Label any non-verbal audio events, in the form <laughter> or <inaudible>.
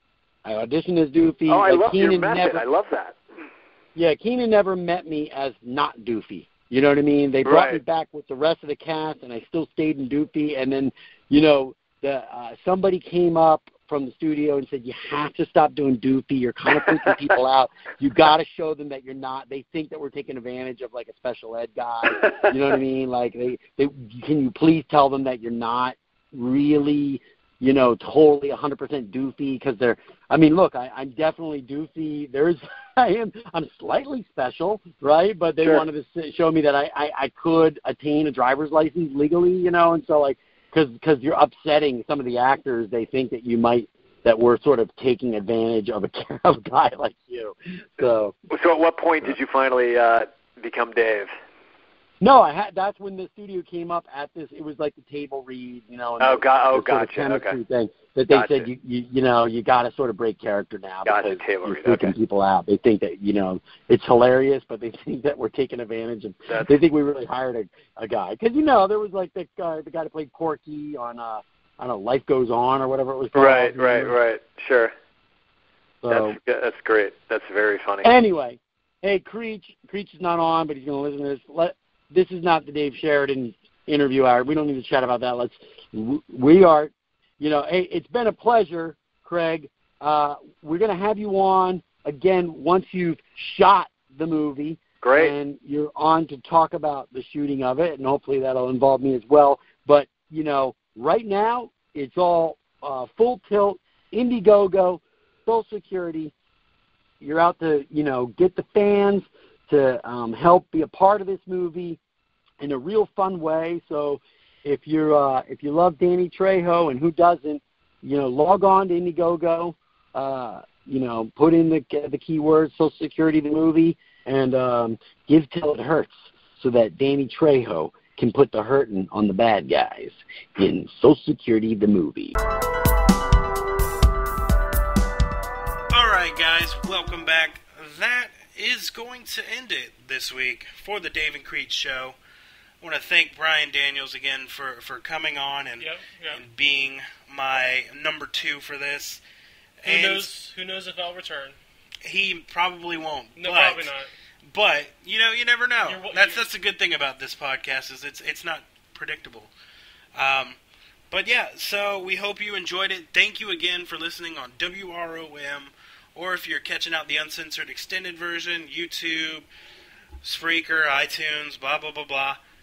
I auditioned as Doofy. Oh, I like, love your method. never, I love that. yeah, Keenen never met me as not Doofy. You know what I mean? They brought me back with the rest of the cast, and I still stayed in Doofy. And then, you know, the uh, somebody came up from the studio and said, "You have to stop doing Doofy. You're kind of freaking people out. You got to show them that you're not. They think that we're taking advantage of like a special ed guy. You know what I <laughs> mean? Like they, they can you please tell them that you're not really, you know, totally 100% doofy because they're. I mean, look, I, I'm definitely doofy. There's, <laughs> I am, I'm slightly special, right? But they Sure. wanted to s- show me that I, I, I could attain a driver's license legally, you know, and so like, because because you're upsetting some of the actors, they think that you might that we're sort of taking advantage of a, <laughs> of a guy like you. So So, at what point did you finally uh, become Dave? No, I had. That's when the studio came up at this. It was like the table read, you know. And Oh, got- oh, the sort of gotcha, chemistry okay. Thing that they Gotcha. said you, you you know you got to sort of break character now Gotcha, because table you're read, freaking okay. people out. They think that you know it's hilarious, but they <laughs> think that we're taking advantage of. That's- They think we really hired a, a guy because you know there was like the guy the guy that played Corky on uh I don't know Life Goes On or whatever it was called. Right, right, right. Sure. So That's that's great. That's very funny. Anyway, hey, Creech, Creech is not on, but he's going to listen to this. Let, this is not the Dave Sheridan interview hour. We don't need to chat about that. Let's. We are, you know, hey, it's been a pleasure, Craig. Uh, we're going to have you on again once you've shot the movie Great. and you're on to talk about the shooting of it, and hopefully that'll involve me as well. But you know, right now it's all uh, full tilt, Indiegogo, Social Security. You're out to you know get the fans to um, help be a part of this movie in a real fun way. So if you're uh, if you love Danny Trejo and who doesn't, you know, log on to Indiegogo. Uh, you know, put in the the keywords Social Security the movie and um, give till it hurts, so that Danny Trejo can put the hurting on the bad guys in Social Security the movie. All right, guys, welcome back. That is going to end it this week for the Dave and Creech show. I want to thank Brian Daniels again for, for coming on and, Yep, yep. and being my number two for this. Who and knows? Who knows if I'll return? he probably won't. No, but, probably not. But you know, you never know. You're that's you're- that's the good thing about this podcast is it's it's not predictable. Um, but yeah, so we hope you enjoyed it. Thank you again for listening on WROM, or if you're catching out the uncensored extended version, YouTube, Spreaker, iTunes, blah blah blah blah.